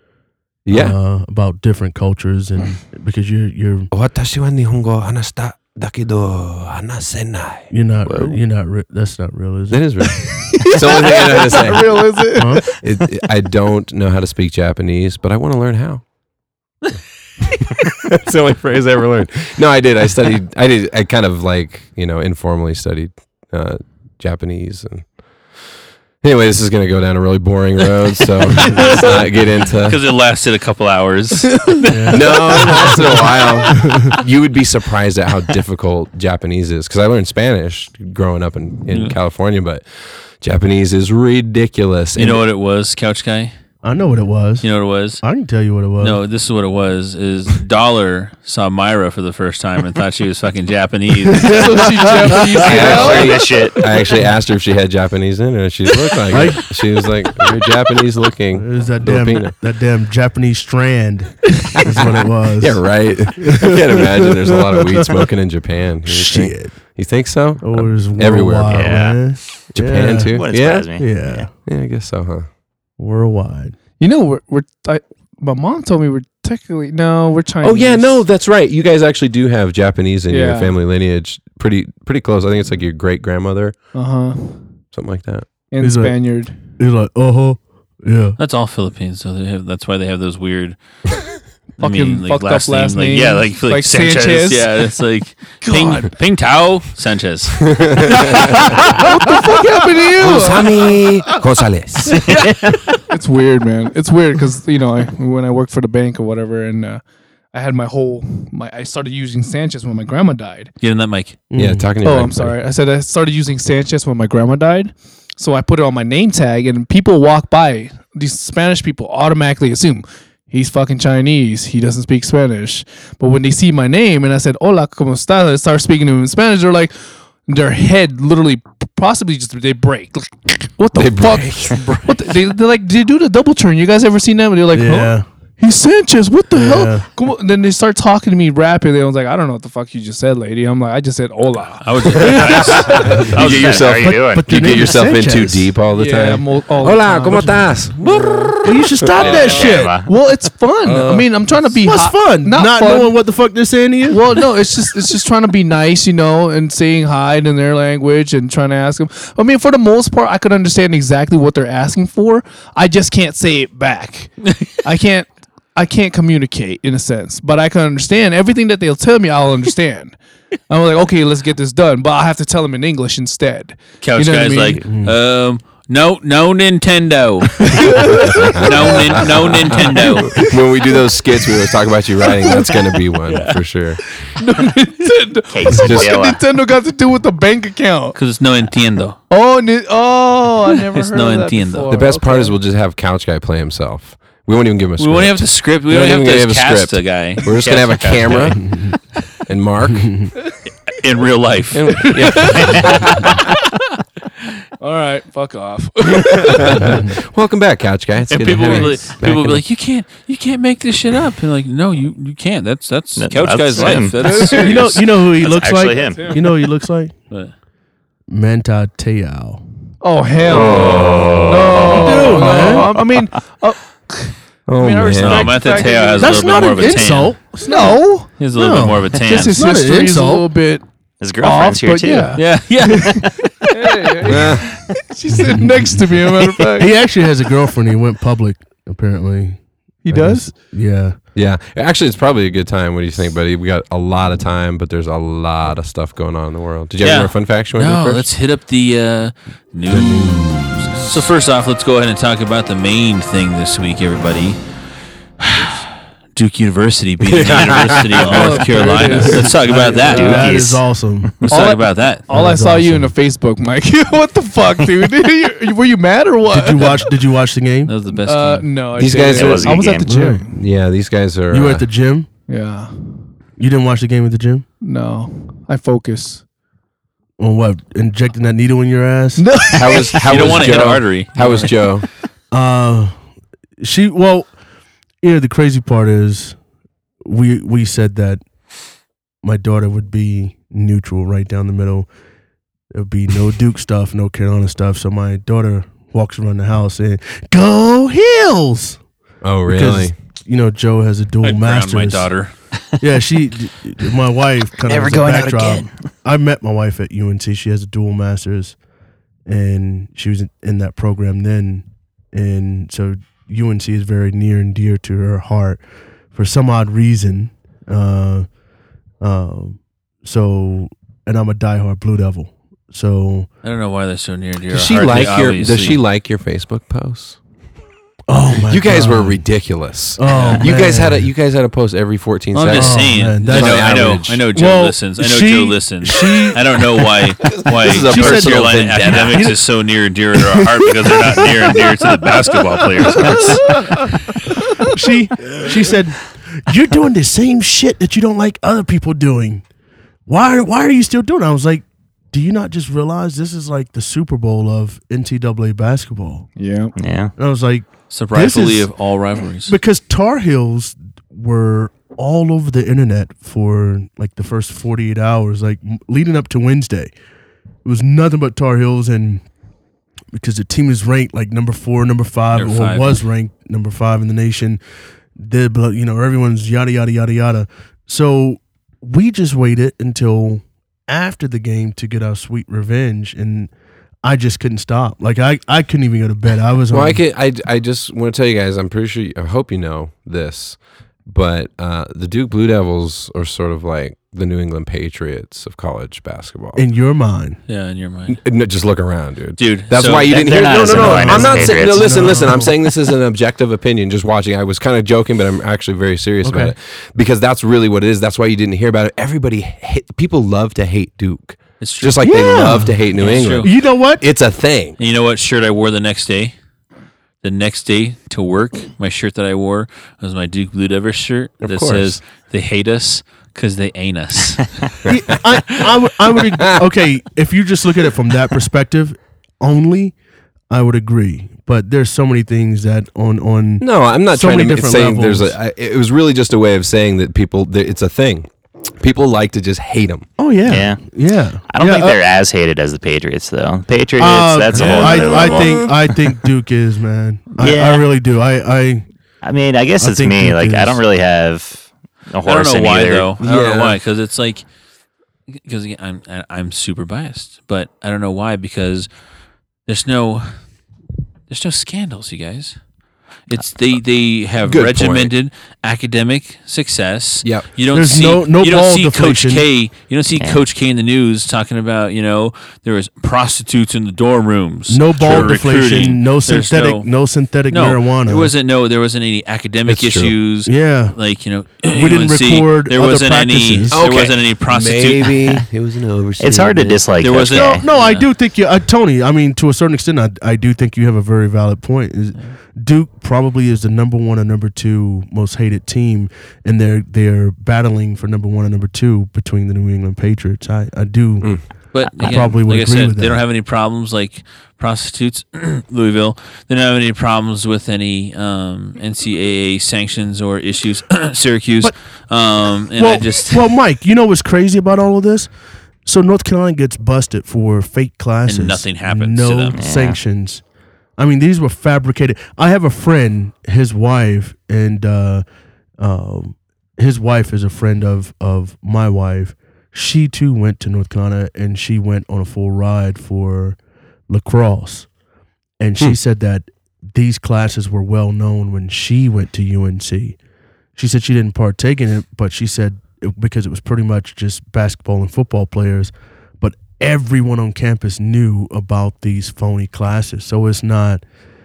yeah. uh, about different cultures and because you're you're Watashi wa nihongo hanashita dakido hanasenai. you're not Whoa. you're not re- that's not real, is That it? is real. it's the only thing I know how to say. real, is it? Huh? It, it- I don't know how to speak Japanese, but I want to learn how. That's the only phrase I ever learned. No, I did. I studied. I did. I kind of like you know informally studied uh, Japanese. And anyway, this is going to go down a really boring road. So let's not get into. because it lasted a couple hours. No, it lasted a while. you would be surprised at how difficult Japanese is because I learned Spanish growing up in, in Yeah. California, but Japanese is ridiculous. you know what it was, Couch Guy? I know what it was. You know what it was? I can tell you what it was. No, this is what it was: is Dollar saw Myra for the first time and thought she was fucking Japanese. So she Japanese I it out? actually- that shit. I actually asked her if she had Japanese in her, and she looked like it. She was like, "You're Japanese It looking." was that damn Filipino. that damn Japanese strand is what it was. Yeah, right. I can't imagine. There's a lot of weed smoking in Japan. You think- Shit. You think so? Oh, it was Everywhere. worldwide, Yeah. man. Japan Yeah. too. Wouldn't Yeah. surprise Yeah. me. Yeah, I guess so, huh? Worldwide. You know, we're, we're I, my mom told me we're technically no, we're Chinese. Oh yeah, no, that's right. You guys actually do have Japanese in your Yeah. family lineage. Pretty, pretty close. I think it's like your great grandmother, uh huh, something like that. and He's like- Spaniard. He's like, uh huh. Yeah. That's all Philippines, though. They have, that's why they have those weird. I Fucking fucked up name, last like- names, yeah, like, like, like Sanchez. Sanchez. Yeah, it's like Ping, Ping Tao Sanchez. What happened to you? Sammy Gonzalez. It's weird, man. It's weird because you know I, when I worked for the bank or whatever, and uh, I had my whole my I started using Sanchez when my grandma died. Get in that mic. Yeah, talking to Oh, your I'm sorry. I said I started using Sanchez when my grandma died. So I put it on my name tag, and people walk by. These Spanish people automatically assume he's fucking Chinese. He doesn't speak Spanish. But when they see my name and I said, Hola, ¿cómo estás? I start speaking to them in Spanish. They're like, their head literally, possibly just, they break. Like, what the They fuck? What the, they, they're like, they do the double turn. You guys ever seen that? And they're like, Yeah. huh? He's Sanchez. What the Yeah. hell? Come on. Then they start talking to me rapidly. I was like, I don't know what the fuck you just said, lady. I'm like, I just said hola. I was. I was- I You was get yourself. How you doing? But You get the name is yourself in too Sanchez. deep all the Yeah, time. I'm all- all the Hola, time. ¿cómo estás? Well, you should stop that shit. Yeah. Well, it's fun. I mean, I'm trying to be What's hot- fun? Not, Not, fun. knowing what the fuck they're saying to you. well, no, it's just it's just trying to be nice, you know, and saying hi in their language and trying to ask them. I mean, for the most part, I could understand exactly what they're asking for. I just can't say it back. I can't I can't communicate in a sense, but I can understand everything that they'll tell me. I'll understand. I'm like, okay, let's get this done, but I have to tell them in English instead. couch You know what I guys mean? like um no no Nintendo no nin- no Nintendo when we do those skits, we always talk about you writing. That's going to be one for sure. Nintendo. What the Just- fuck did Nintendo got to do with the bank account? because it's no Nintendo Oh, ni- oh, I never It's heard no of that entiendo. before. The best part is we'll just have Couch Guy play himself. We won't even give him a we script. won't have the script we We don't don't have even to have a cast script. a guy We're just going to have a camera and Mark. And- in real life yeah. All right, fuck off. Welcome back, Couch Guy. It's and good to people have will you be, back people will in be like you can't you can't make this shit up and like no you you can't that's that's No, couch that's guy's him. life that's um, You know, Oh, you know who he That's looks actually like. him. You know who he looks like. What? Manta Te'ao. Oh hell no! No, I mean, uh, the- Oh, I mean, I respect- no man. Matt Teo has That's a little bit not more of an a insult. tan no. he has a little bit No. more of a tan This is not an history is a insult. little bit His off, girlfriend's here but too. yeah. yeah yeah Yeah. she's sitting next to me. As a matter of fact, He actually has a girlfriend. He went public, apparently. he I does. guess- Yeah. yeah. Actually, it's probably a good time. What do you think, buddy? We got a lot of time, but there's a lot of stuff going on in the world. Did you Yeah. have any more fun facts you want no to do let's first? hit up the uh, news so first off let's go ahead and talk about the main thing this week everybody Duke University beating the University of Oh, North Carolina. Let's talk about that. That Dukies. is awesome. Let's All talk I- about that. All I is saw you in awesome. a Facebook, Mike. what the fuck, dude? You- Were you mad or what? Did you watch? Did you watch the game? That was the best. Uh, game. no, I These guys didn't. are- It was a I good was at the game. gym. Yeah, these guys are. You were uh, at the gym. Yeah, You didn't watch the game at the gym. no, I focus. On what? Injecting that needle in your ass. No, uh, how was, how You don't was want to Joe? hit an artery. How was Joe? Uh, she. Well, you Yeah, the crazy part is we we said that my daughter would be neutral right down the middle. There would be no Duke stuff, no Carolina stuff. So my daughter walks around the house and go Heels Oh, because really? you know Joe has a dual I ground master's. my daughter. Yeah, she, d- d- my wife, kind Never of going out backdrop. again. I met my wife at UNC. She has a dual masters, and she was in- in that program then, and so UNC is very near and dear to her heart for some odd reason. Uh, um, so, and I'm a diehard Blue Devil. So, I don't know why they're so near and dear. Does she Hardly like your? Does obviously- she like your Facebook posts? oh my, You guys were God. ridiculous. Oh, you guys had a man. you guys had a post every 14 Well, I'm seconds. just Oh, saying. man, I that's know. an I know. outrage. I know. Joe Well, listens. I know she- Joe listens. she- I don't know why. Why This is a she said personal Carolina vendetta. academics is so near and dear to our heart because they're not near and dear to the basketball players' hearts. she she said, "You're doing the same shit that you don't like other people doing. Why why are you still doing?" it? I was like, "Do you not just realize this is like the Super Bowl of NCAA basketball?" Yeah. Yeah. And I was like, Surprisingly, is- of all rivalries. because Tar Heels were all over the internet for like the first 48 hours, like m- leading up to Wednesday. It was nothing but Tar Heels, and because the team is ranked like number four, number five, Number or five. was ranked number five in the nation, they blo- you know everyone's yada yada yada yada. So we just waited until after the game to get our sweet revenge, and I just couldn't stop. Like I, I couldn't even go to bed. I was Well, on I can. I, I just want to tell you guys. I'm pretty sure. You, I hope you know this, but uh, the Duke Blue Devils are sort of like the New England Patriots of college basketball. in your mind. yeah, in your mind, No, just look around, dude. dude. That's so why you that- didn't they're hear. not No, as no, no. annoying I'm as not saying. No, Patriots. listen, listen. I'm No. saying this is an objective opinion. Just watching. I was kind of joking, but I'm actually very serious about Okay. it because that's really what it is. That's why you didn't hear about it. Everybody, hate, people love to hate Duke, It's true. just like they Yeah. love to hate New It's England. true. You know what? It's a thing. And you know what shirt I wore the next day? The next day to work, my shirt that I wore was my Duke Blue Devil shirt that course. says "They hate us because they ain't us." I, I, would- I would ag- okay if you just look at it from that perspective only i would agree but there's so many things that on on No, I'm not so trying to many make different saying there's levels. a. I, it was really just a way of saying that people. that It's a thing. People like to just hate them. oh yeah Yeah. yeah I don't Yeah, think uh, they're as hated as the Patriots, though. Patriots, uh, that's a whole I, other level. I think i think duke is man I, Yeah. I really do i i I mean, I guess I it's think me. it Like, I is. don't really have a I horse don't know in why either. though. I don't Yeah. know why because it's like because again, I'm I- I'm super biased, but I don't know why because there's no there's no scandals, you guys. It's Uh, they they have Good point. regimented academic success. Yep. you don't There's see no- no you don't ball see deflection. Coach K. You don't see Yeah. Coach K in the news talking about you know there was prostitutes in the dorm rooms. no ball for deflation recruiting. no There's synthetic no, no- synthetic no, marijuana There wasn't no there wasn't any academic That's true. issues yeah like you know We didn't UNC, record there other wasn't practices. any there wasn't any prostitute Maybe it was an oversight. It's hard to dislike There was Coach a- K. No, I Yeah. do think you, uh, Tony. I mean, to a certain extent, I, I do think you have a very valid point. Is Duke probably is the number one or number two most hated team, and they're they're battling for number one and number two between the New England Patriots. I, I do. Mm. But I again, probably would like agree I said, with they don't that. have any problems like prostitutes, Louisville. They don't have any problems with any um, NCAA sanctions or issues, Syracuse. um, and well, I just well, Mike, you know what's crazy about all of this? So North Carolina gets busted for fake classes, nothing happens no to them. Yeah. sanctions. I mean, these were fabricated. I have a friend, his wife, and uh, um, his wife is a friend of of my wife. She too went to North Carolina, and she went on a full ride for lacrosse, and Hmm. she said that these classes were well known when she went to UNC. She said she didn't partake in it, but she said it, because it was pretty much just basketball and football players, but everyone on campus knew about these phony classes. So it's not,